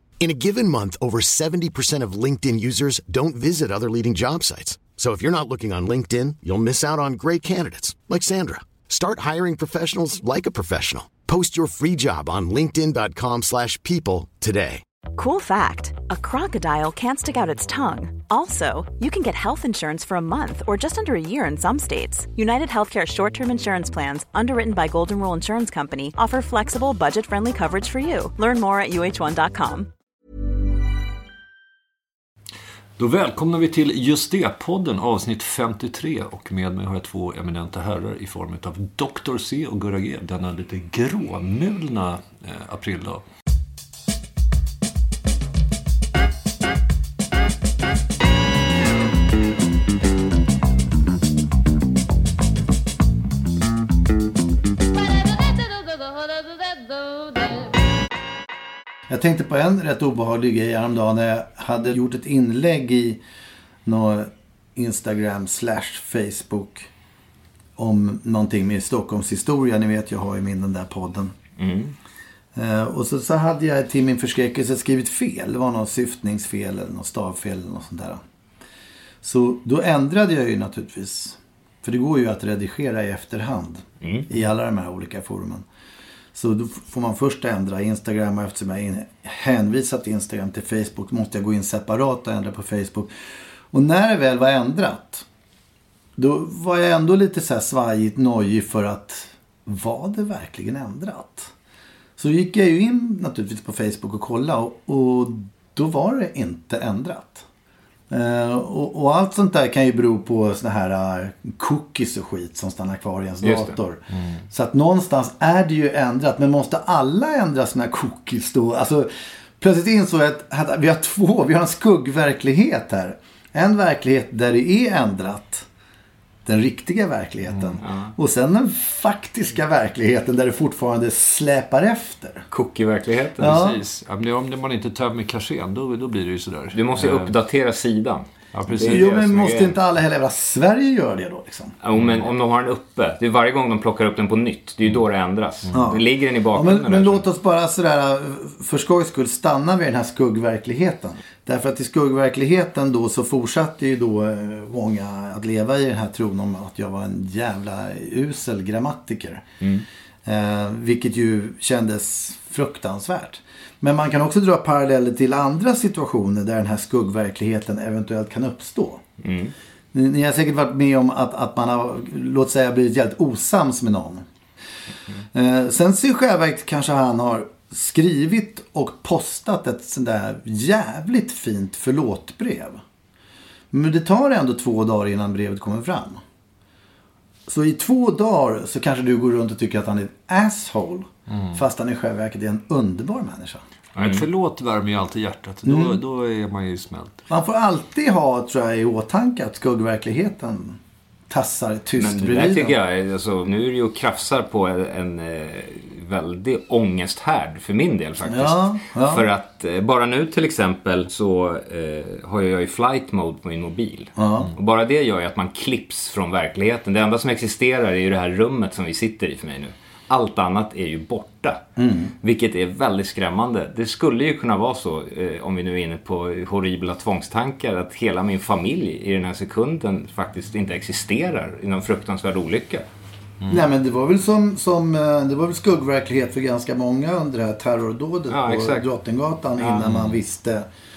In a given month, over 70% of LinkedIn users don't visit other leading job sites. So if you're not looking on LinkedIn, you'll miss out on great candidates like Sandra. Start hiring professionals like a professional. Post your free job on linkedin.com/people today. Cool fact a crocodile can't stick out its tongue. Also, you can get health insurance for a month or just under a year in some states. United Healthcare short term insurance plans, underwritten by Golden Rule Insurance Company, offer flexible, budget friendly coverage for you. Learn more at uh1.com. Då välkomnar vi till Just det-podden avsnitt 53 och med mig har jag två eminenta herrar i form av Dr. C och Gurra G denna lite gråmulna eh, aprildag. Jag tänkte på en rätt obehaglig grej häromdagen när jag hade gjort ett inlägg i någon Instagram slash Facebook om någonting med Stockholms historia. Ni vet, jag har ju min den där podden. Eh, och så, så hade jag till min förskräckelse skrivit fel. Det var något syftningsfel eller något stavfel eller något sånt där. Så då ändrade jag ju naturligtvis. För det går ju att redigera i efterhand. I alla de här olika forumen. Så då får man först ändra Instagram och eftersom jag hänvisat Instagram till Facebook måste jag gå in separat och ändra på Facebook. Och när det väl var ändrat då var jag ändå lite så här svajigt nojig för att var det verkligen ändrat? Så gick jag ju in naturligtvis på Facebook och kollade och, och då var det inte ändrat. Eh, och, och allt sånt där kan ju bero på såna här uh, cookies och skit som stannar kvar i ens dator. Så att någonstans är det ju ändrat. Men måste alla ändra sina cookies då? Alltså, plötsligt insåg jag att, att vi har två, vi har en skuggverklighet här. En verklighet där det är ändrat. Den riktiga verkligheten. Och sen den faktiska verkligheten där det fortfarande släpar efter. Cookie-verkligheten. Ja. Precis. Ja, om man inte tömmer kachén, då, då blir det ju sådär. Du måste ju Eh, uppdatera sidan. Ja, precis. Jo, men måste inte alla hela jävla Sverige göra det då liksom? Jo, men om de har den uppe. Det är varje gång de plockar upp den på nytt. Det är ju då det ändras. Ja. Det ligger den i Ja, bakgrunden. men, men där. låt oss bara sådär för skojs skull stanna vid den här skuggverkligheten. Därför att i skuggverkligheten då så fortsatte ju då eh, många att leva i den här tron om att jag var en jävla usel grammatiker. Eh, vilket ju kändes fruktansvärt. Men man kan också dra paralleller till andra situationer där den här skuggverkligheten eventuellt kan uppstå. Ni, ni har säkert varit med om att, att man har, låt säga, blivit jävligt osams med någon. Eh, sen så i själva verket kanske han har skrivit och postat ett sånt där jävligt fint förlåtbrev. Men det tar ändå två dagar innan brevet kommer fram. Så i två dagar så kanske du går runt och tycker att han är ett asshole. Fast han i själva verket är en underbar människa. Ja, Ett förlåt värmer ju alltid hjärtat. Då, Mm. då är man ju smält. Man får alltid ha, tror jag, i åtanke att skuggverkligheten tassar tyst Men det där bredvid. tycker jag, alltså, nu är det ju och krafsar på en, en eh, väldig ångesthärd för min del faktiskt. Ja, ja. För att eh, bara nu till exempel så eh, har jag ju flight mode på min mobil. Och bara det gör ju att man klipps från verkligheten. Det enda som existerar är ju det här rummet som vi sitter i för mig nu. Allt annat är ju borta. Vilket är väldigt skrämmande. Det skulle ju kunna vara så, eh, om vi nu är inne på horribla tvångstankar, att hela min familj i den här sekunden faktiskt inte existerar i någon fruktansvärd olycka. Nej men det var väl som, som eh, det var väl skuggverklighet för ganska många under det här terrordådet Ja, på exakt. Drottninggatan innan man visste